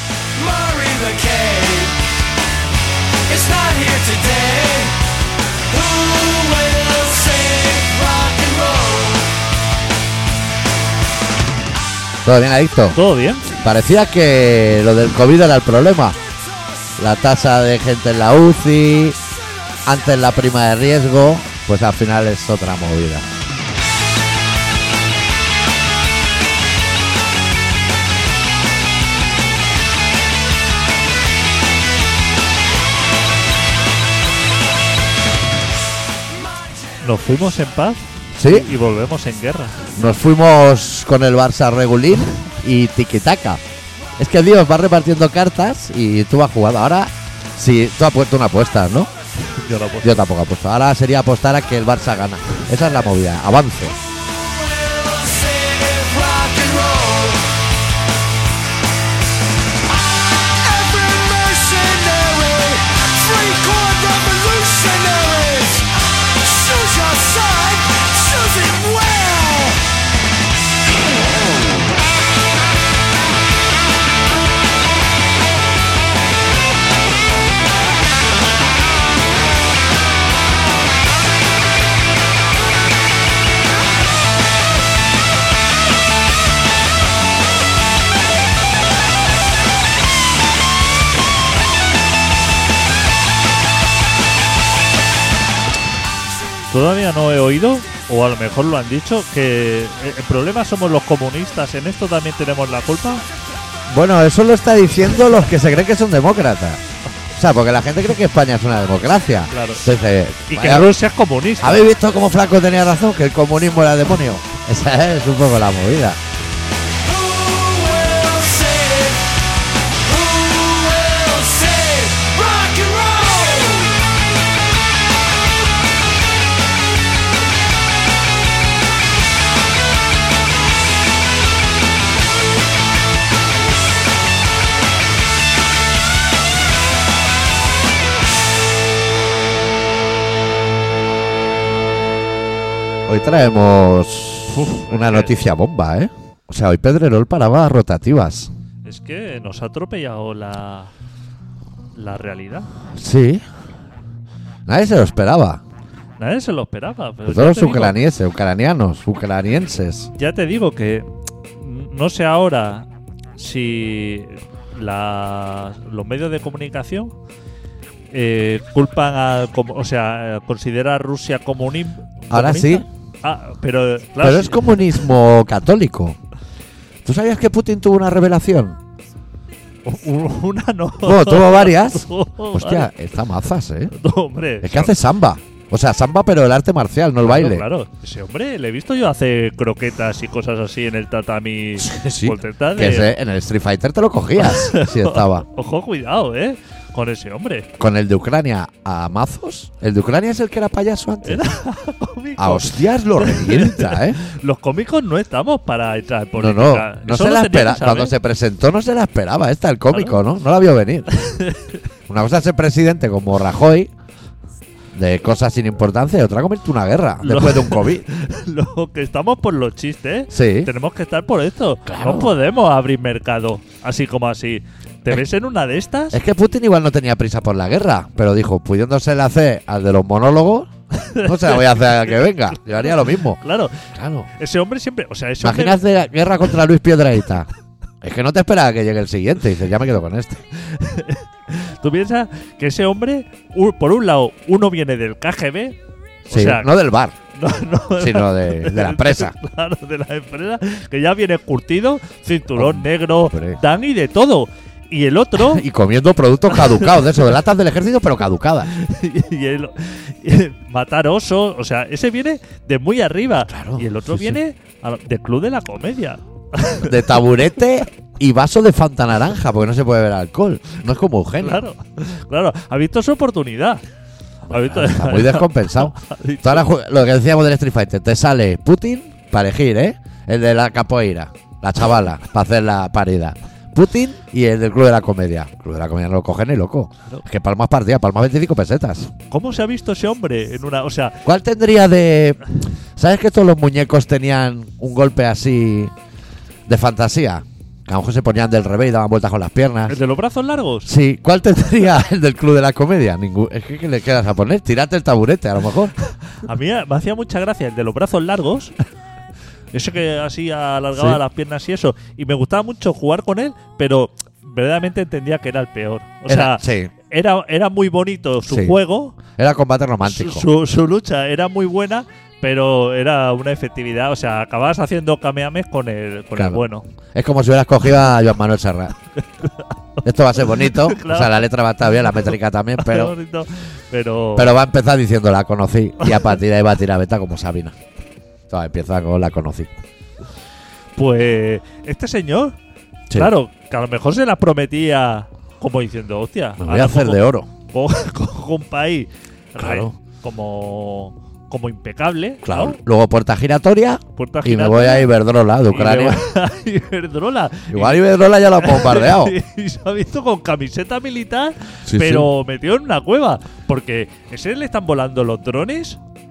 Murray the Cave It's not here today. Who will save rock and roll? ¿Todo bien, Adicto? Pues Todo bien. Parecía que lo del COVID era el problema. La tasa de gente en la UCI, antes la prima de riesgo, pues al final es otra movida. Nos fuimos en paz Sí, y volvemos en guerra. nos fuimos con el Barça Regulín y tiquitaca. Es que Dios va repartiendo cartas y tú vas jugando. Ahora, si tú has puesto una apuesta, ¿no? Yo la puedo. Yo tampoco apuesto. Ahora sería apostar a que el Barça gana. Esa es la movida. Avance. Will save rock and roll. Ah, Every mercenary, free corps revolutionaries. Choose your side, choose it well. Todavía no he oído, o a lo mejor lo han dicho, que eh, el problema somos los comunistas. En esto también tenemos la culpa. Bueno, eso lo está diciendo los que se creen que son demócratas. O sea, porque la gente cree que España es una democracia. Claro. Entonces, Y que vaya- Rusia es comunista. ¿habéis visto cómo Franco tenía razón? Que el comunismo era demonio. Esa es un poco la movida. Who will save? Who will save rock and roll? Hoy traemos Uf, una es que- noticia bomba, ¿eh? O sea, hoy Pedrerol paraba rotativas. Es que nos ha atropellado la, la realidad. Sí. Nadie se lo esperaba. Nadie se lo esperaba. Pero ya Todos los te digo- ucranieses, ucranianos, ucranienses. ya te digo que no sé ahora si la- los medios de comunicación eh, culpan a, como- o sea, eh, considera a Rusia comunismo. Ahora sí. Ah, pero claro, Pero es sí. comunismo católico. ¿Tú sabías que Putin tuvo una revelación? U- una no. Bueno, tuvo varias. Tuvo Hostia, varias. está mazas, ¿eh? No, hombre. Es que hace samba. O sea, samba, pero el arte marcial, no el baile. Claro, ese hombre le he visto yo hacer croquetas y cosas así en el tatami. Sí, por tentar que de- ese- en el Street Fighter te lo cogías. si estaba. Ojo, cuidado, eh, con ese hombre. Con el de Ucrania a mazos. El de Ucrania es el que era payaso antes. Cómico. A hostias lo revienta, ¿eh? Los cómicos no estamos para entrar por No, no, no se la esperaba. Cuando se presentó no se la esperaba esta, el cómico, ¿no? No la vio venir. Una cosa es ser presidente como Rajoy, de cosas sin importancia, y otra comerte una guerra Lo- después de un COVID. Los que estamos por los chistes, Sí. tenemos que estar por esto. Claro. No podemos abrir mercado así como así. ¿Te ves en una de estas? Es que Putin igual no tenía prisa por la guerra, pero dijo, pudiéndose la hacer al de los monólogos, no se la voy a hacer al que venga. Yo haría lo mismo. Claro, Claro. ese hombre siempre. O sea, ese hombre- Imagínate la guerra contra Luis Piedrahita. Es que no te esperaba que llegue el siguiente. Dices, ya me quedo con este. Tú piensas que ese hombre, u- por un lado, uno viene del KGB. Sí, o sea, no del bar, no, no- sino de, de la empresa. Claro, de la empresa, que ya viene curtido, cinturón Hombre. negro, dan y de todo. Y el otro, Y comiendo productos caducados, de eso, de latas del ejército, pero caducadas. y el- y matar osos, o sea, ese viene de muy arriba Claro, y el otro sí, sí. viene a- del club de la comedia. De taburete y vaso de Fanta Naranja, porque no se puede beber alcohol. No es como Eugenio. Claro, claro, ha visto su oportunidad. Ha visto- Está muy descompensado. Ha dicho- Tú ahora ju- lo que decíamos del Street Fighter, te sale Putin para elegir, ¿eh? El de la capoeira, la chavala, para hacer la parida. Putin y el del Club de la Comedia. El Club de la Comedia no lo coge ni loco. Claro. Es que palmas partida, palmas 25 pesetas. ¿Cómo se ha visto ese hombre en una.? O sea, ¿Cuál tendría de. ¿Sabes que todos los muñecos tenían un golpe así de fantasía? Que a lo mejor se ponían del revés y daban vueltas con las piernas. ¿el de los brazos largos? Ah, Sí, ¿cuál tendría el del Club de la Comedia? Ningún. Es que ¿qué le quedas a poner? Tirate el taburete, a lo mejor. A mí me hacía mucha gracia el de los brazos largos. Ese que así alargaba Sí. las piernas y eso. Y me gustaba mucho jugar con él, pero verdaderamente entendía que era el peor. O Era- sea, sí, era, era muy bonito su Sí. juego, era combate su, romántico. su- su lucha era muy buena, pero era una efectividad. O sea, acababas haciendo cameames con el, con Claro. el bueno. Es como si hubieras cogido a Joan Manuel Serrat. Esto va a ser bonito. O sea, Claro. la letra va a estar bien, la métrica también, pero, Bonito, pero, pero va a empezar diciendo la conocí. Y a partir de ahí va a tirar beta como Sabina. Entonces empieza con la conocí. pues este señor, Sí. claro, que a lo mejor se la prometía como diciendo, hostia, Me voy ahora a hacer cojo- de oro. co- cojo un país Claro. re- como, como impecable, Claro. claro, Luego puerta giratoria puerta y me giratoria, voy a Iberdrola de y me Ucrania. voy a Iberdrola. Igual Iberdrola ya lo ha bombardeado. y se ha visto con camiseta militar, Sí, pero metido en una cueva. Porque ese le están volando los drones